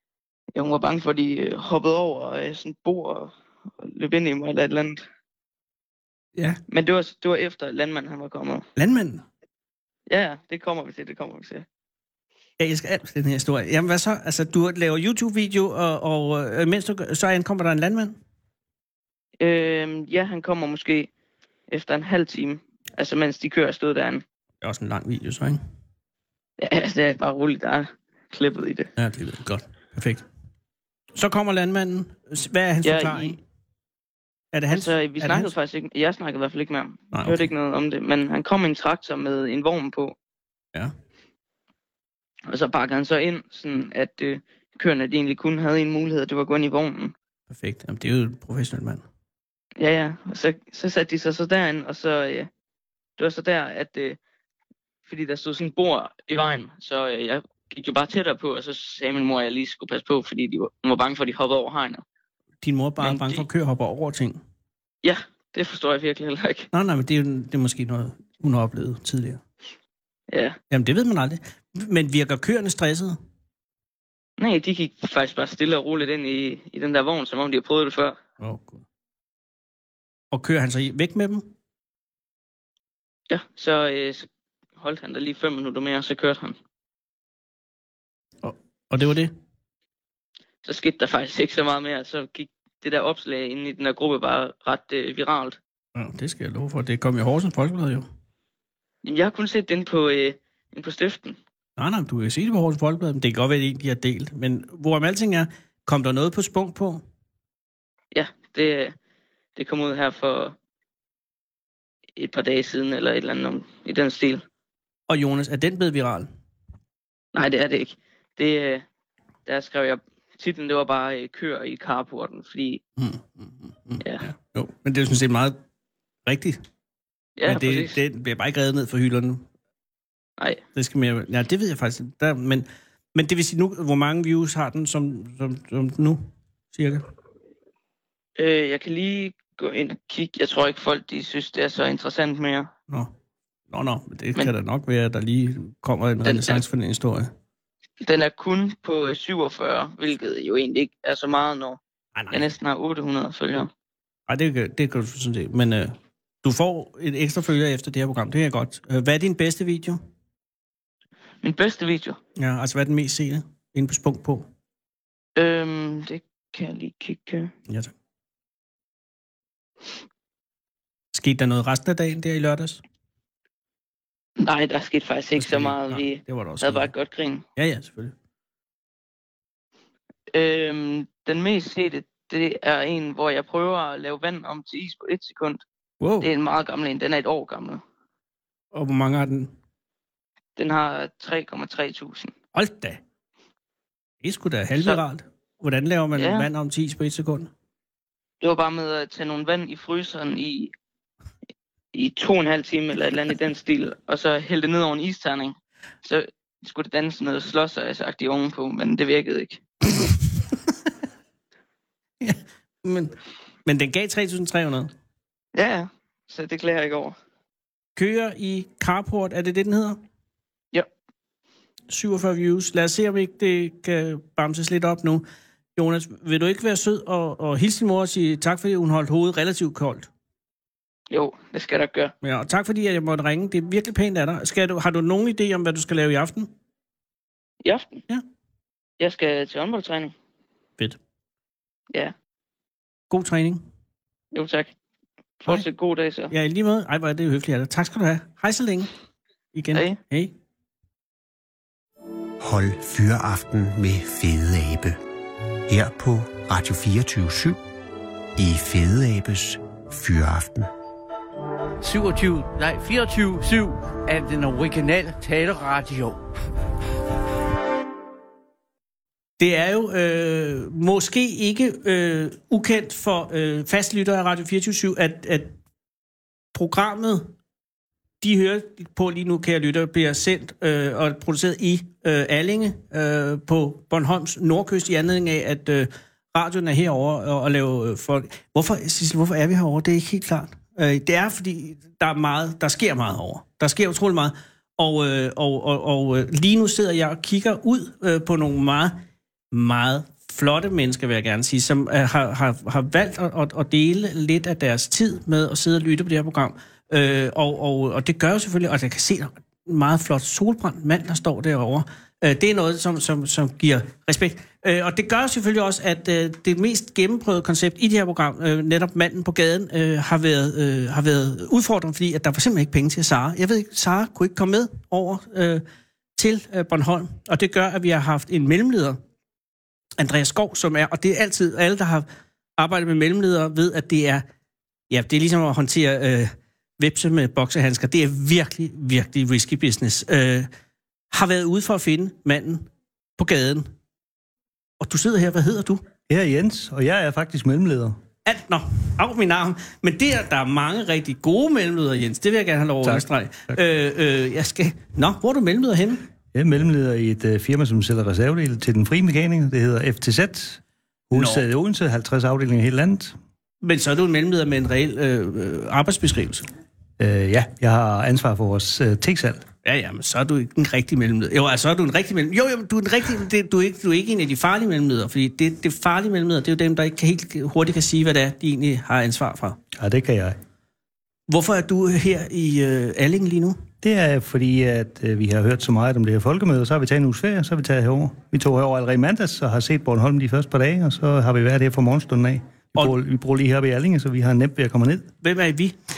ja, hun var bange for, at de øh, hoppede over øh, sådan et bord og, og løb ind i mig eller et eller andet. Ja. Men det var, det var efter landmanden han var kommet. Landmanden? Ja, ja, det kommer vi til, det kommer vi til. Jeg elsker alt den her historie. Jamen hvad så? Altså, du laver YouTube-video, og, og øh, mens du, gør- så ankommer der en landmand? Øhm, ja, han kommer måske efter en halv time. Altså, mens de kører stod derinde. Det er også en lang video, så, ikke? Ja, altså, det er bare roligt, der er klippet i det. Ja, det lyder godt. Perfekt. Så kommer landmanden. Hvad er hans Ja, forklaring? I, Er det hans? Altså, vi er det snakkede hans? faktisk ikke, jeg snakkede i hvert fald ikke med ham. Nej, Jeg hørte ikke noget om det, men han kom i en traktor med en vogn på. Ja. Og så pakkede han så ind, sådan at øh, køerne de egentlig kun havde en mulighed, og det var at gå ind i vognen. Perfekt. Jamen, det er jo en professionel mand. Ja, ja. Og så, så satte de sig så derind, og så... Øh, det var så der, at... Øh, fordi der stod sådan et bord i vejen, så øh, jeg gik jo bare tættere på, og så sagde min mor, at jeg lige skulle passe på, fordi de var, hun var bange for, at de hoppede over hegnet. Din mor er bare Men bange det- for at køre hopper over ting. Ja, det forstår jeg virkelig heller ikke. Nej, nej, men det er, jo- det er måske noget, hun har oplevet tidligere. Ja. Jamen, det ved man aldrig. Men virker køerne stressede? Nej, de gik faktisk bare stille og roligt ind i, i den der vogn, som om de har prøvet det før. Åh, oh, gud. Og kører han så i- væk med dem? Ja, så, øh, så holdt han der lige fem minutter mere, og så kørte han. Og det var det? Så skete der faktisk ikke så meget mere, så gik det der opslag inde i den der gruppe bare ret øh, viralt. Ja, det skal jeg love for. Det kom i Horsens Folkeblad jo. Jamen, jeg har kun set den på, øh, den på stiften. Nej, nej, du kan se det på Horsens Folkeblad. men Det kan godt være, at det ikke de har delt. Men hvorom alting er, kom der noget på spunk på? Ja, det, øh, det kom ud her for et par dage siden, eller et eller andet om, i den stil. Og Jonas, er den blevet viral? Nej, det er det ikke. Det, øh, der skrev jeg, titlen det var bare øh, køer i carporten, fordi... Mm, mm, mm, mm. Ja. Jo, men det er jo sådan set meget rigtigt. Ja, men det, præcis. det bliver bare ikke reddet ned for hylderne. Nej, Det skal mere... Ja, det ved jeg faktisk. ikke. Der, men, men det vil sige nu, hvor mange views har den som, som, som nu, cirka? Øh, jeg kan lige gå ind og kigge. Jeg tror ikke, folk de synes, det er så interessant mere. Nå, nå, nå men det Men- kan da nok være, at der lige kommer en renaissance for den historie. Den er kun på øh, 47, hvilket jo egentlig ikke er så meget, når Ej, jeg nej, næsten har 800 følgere. nej det, kan, det kan du sådan set. Men øh, du får et ekstra følger efter det her program, det kan jeg godt. Øh, Hvad er din bedste video? Min bedste video, Ja, altså hvad er den mest seende inde på Spunk på? øhm, det kan jeg lige kigge. Ja, tak. Skete der noget resten af dagen der i lørdags? Nej, der skete faktisk ikke så meget. Nej, Vi det var der også. havde bare et ikke. godt grin. Ja, ja, selvfølgelig. Øhm, den mest sete, det er en, hvor jeg prøver at lave vand om til is på et sekund. Wow. Det er en meget gammel en. Den er et år gammel. Og hvor mange har den? Den har 3,3 tusind. Hold da. Det er sgu da Så- halvviralt. Hvordan laver man Ja. vand om 10 på et sekund? Det var bare med at tage nogle vand i fryseren i, i to og en halv time, eller et eller andet i den stil, og så hælde det ned over en isterning. Så skulle det danse noget slåsøjsagtigt ovenpå, men det virkede ikke. Men, men den gav 3.300. Ja, ja. Så det klager jeg ikke over. Kører i carport, er det det, den hedder? Ja. 47 views. Lad os se, om ikke det kan bamses lidt op nu. Jonas, vil du ikke være sød og, og hilse din mor og sige tak, fordi hun holdt hovedet relativt koldt? Jo, det skal jeg nok gøre. Ja, og tak fordi at jeg måtte ringe. Det er virkelig pænt af dig. Skal du, har du nogen idé om, hvad du skal lave i aften? I aften? Ja. Jeg skal til håndboldtræning. Fedt. Ja. God træning. Jo, tak. Fortsæt god dag så. Ja, i lige måde. Ej, hvor er det høfligt af dig. Tak skal du have. Hej så længe. Igen. Hej. Hej. Hold fyreaften med Fede Abe. Her på Radio 24 i Fede Abes Fyreaften. 27, nej, 24-7 af den originale taleradio. Det er jo øh, måske ikke øh, ukendt for øh, fastlyttere af Radio 24 at, at programmet, de hører på lige nu, kære lytter, bliver sendt øh, og produceret i øh, Allinge øh, på Bornholms nordkyst i anledning af, at øh, radioen er herover og, og laver øh, folk. Hvorfor, Sissel, hvorfor er vi herover? Det er ikke helt klart. Øh, det er, fordi der, er meget, der sker meget over. Der sker utrolig meget. Og, øh, og, og, og øh, lige nu sidder jeg og kigger ud øh, på nogle meget meget flotte mennesker, vil jeg gerne sige, som øh, har, har, har valgt at, at, at dele lidt af deres tid med at sidde og lytte på det her program. Øh, og, og, og det gør jo selvfølgelig, og jeg kan se, der er en meget flot solbrændt mand, der står derovre. Øh, det er noget, som, som, som giver respekt. Øh, og det gør jo selvfølgelig også, at øh, det mest gennemprøvede koncept i det her program, øh, netop manden på gaden, øh, har, været, øh, har været udfordrende, fordi at der var simpelthen ikke penge til Sara. Jeg ved ikke, Sara kunne ikke komme med over øh, til øh, Bornholm, og det gør, at vi har haft en mellemleder, Andreas Skov, som er, og det er altid alle, der har arbejdet med mellemledere, ved, at det er Ja, det er ligesom at håndtere øh, vipse med boksehandsker. Det er virkelig, virkelig risky business. Øh, har været ude for at finde manden på gaden. Og du sidder her, hvad hedder du? Jeg er Jens, og jeg er faktisk mellemleder. Alt, nå, af min arm. Men det er, der er mange rigtig gode mellemledere, Jens. Det vil jeg gerne have lov at Tak. understrege. Tak. Øh, øh, jeg skal... Nå, hvor er du mellemleder henne? Jeg er mellemleder i et øh, firma, som sælger reservedele til den frie mekaniker. Det hedder FTZ. Hovedstaden i Odense, 50 afdelinger i hele landet. Men så er du en mellemleder med en reel øh, øh, arbejdsbeskrivelse. Øh, ja, jeg har ansvar for vores øh, teksal. Ja, ja, men så er du ikke en rigtig mellemleder. Jo, altså, så er du en rigtig mellemleder. Jo, jo, men du er en rigtig... Det, du, er ikke, du er ikke en af de farlige mellemledere, fordi det, det farlige mellemledere, det er jo dem, der ikke kan helt hurtigt kan sige, hvad det er, de egentlig har ansvar for. Ja, det kan jeg. Hvorfor er du her i øh, Alling lige nu? Det er fordi, at øh, vi har hørt så meget om det her folkemøde, og så har vi taget en uges ferie, og så har vi taget herover. Vi tog herover allerede i mandags og har set Bornholm de første par dage, og så har vi været her fra morgenstunden af. Vi, Og- bor, vi bor lige heroppe i Erlinge, så vi har nemt ved at komme ned. Hvem er vi?